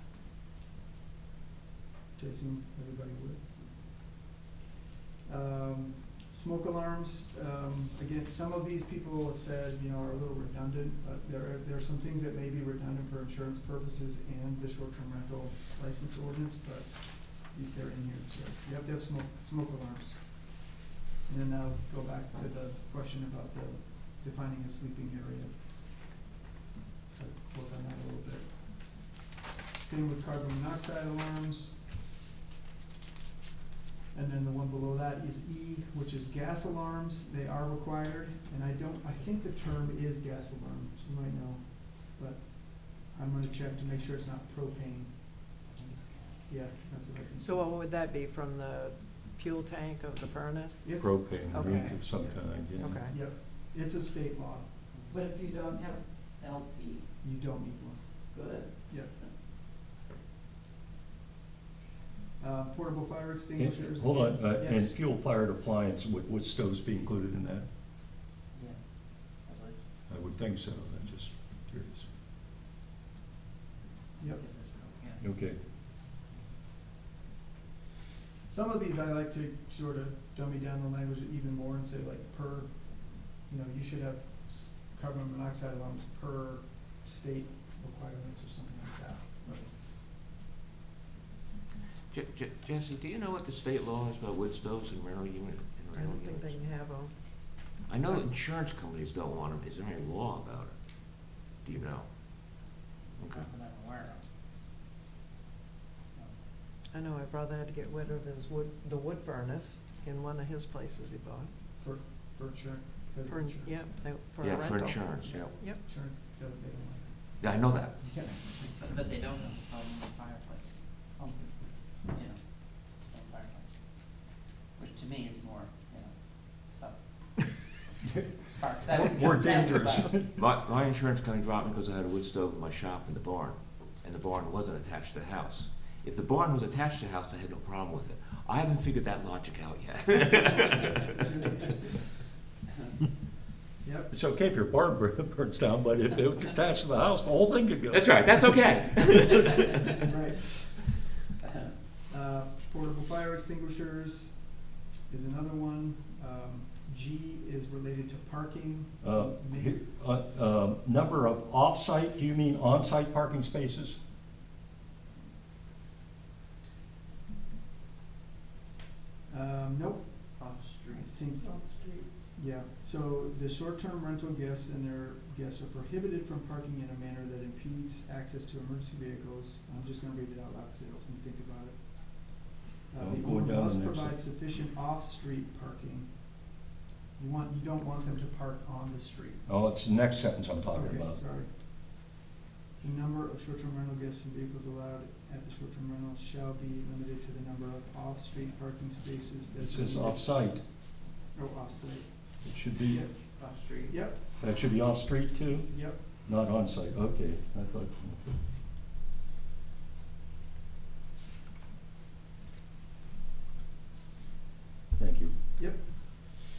which I assume everybody would. Um, smoke alarms, um, again, some of these people have said, you know, are a little redundant, but there are, there are some things that may be redundant for insurance purposes and the short-term rental license ordinance, but they're in here, so you have to have smoke, smoke alarms. And then I'll go back to the question about the defining a sleeping area. So Work on that a little bit. Same with carbon monoxide alarms. And then the one below that is E, which is gas alarms, they are required, and I don't, I think the term is gas alarm, you might know, but I'm gonna check to make sure it's not propane, yeah, that's what I think. So uh, what would that be, from the fuel tank of the furnace? If- propane, Okay. leak of some kind, yeah. Okay. Yep, it's a state law, But if you don't have LP, you don't need one. good. Uh, portable fire extinguishers. Hold on, uh, and Yes, fuel fired appliance, would, would stoves be included in that? Yeah. I would think so, I'm just curious. yep. Okay, Some of these I like to sort of dummy down the language even more and say like per, you know, you should have s- carbon monoxide alarms per state requirements or something like that. Je- Je- Jesse, do you know what the state law is about wood stoves and rental unit, and I rental don't think they units? can have them. I know insurance companies don't want them, is there any law about it? Do you know? Okay, I know my brother had to get rid of his wood, the wood furnace in one of his places he bought. For, for insurance, because of For, insurance. yeah, they- for a yeah, rental. for insurance, yeah, Insurance, they don't, they don't like yeah, I know that, it. Yeah. But, but they don't have a problem with fireplace, um, you know, stone fireplace, which to me is more, you know, stuff. Sparks, that would. More jump out the dangerous. butt. my, my insurance company dropped me because I had a wood stove in my shop in the barn, and the barn wasn't attached to the house. If the barn was attached to the house, I had no problem with it, I haven't figured that logic out yet. It's really interesting. Yep, it's okay if your barn bur- burns down, but if it was attached to the house, the whole thing could go. That's right, that's okay. right. Uh, portable fire extinguishers is another one. Um, G is related to parking. Uh, May- he- uh, uh, number of off-site, do you mean on-site parking spaces? Um, nope, Off street. I think, Off street. yeah, so the short-term rental guests and their guests are prohibited from parking in a manner that impedes access to emergency vehicles. I'm just gonna read it out loud because it helps me think about it. Uh, Well, the going owner down must the next provide sufficient off-street parking. You want, you don't want them to park on the street. Oh, it's the next sentence I'm talking Okay, about. sorry. The number of short-term rental guests and vehicles allowed at the short-term rental shall be limited to the number of off-street parking spaces It that's. says off-site, Oh, off-site, it should be, yep, Off street. yep, that should be off-street too? yep, Not on-site, okay, I thought, Thank you.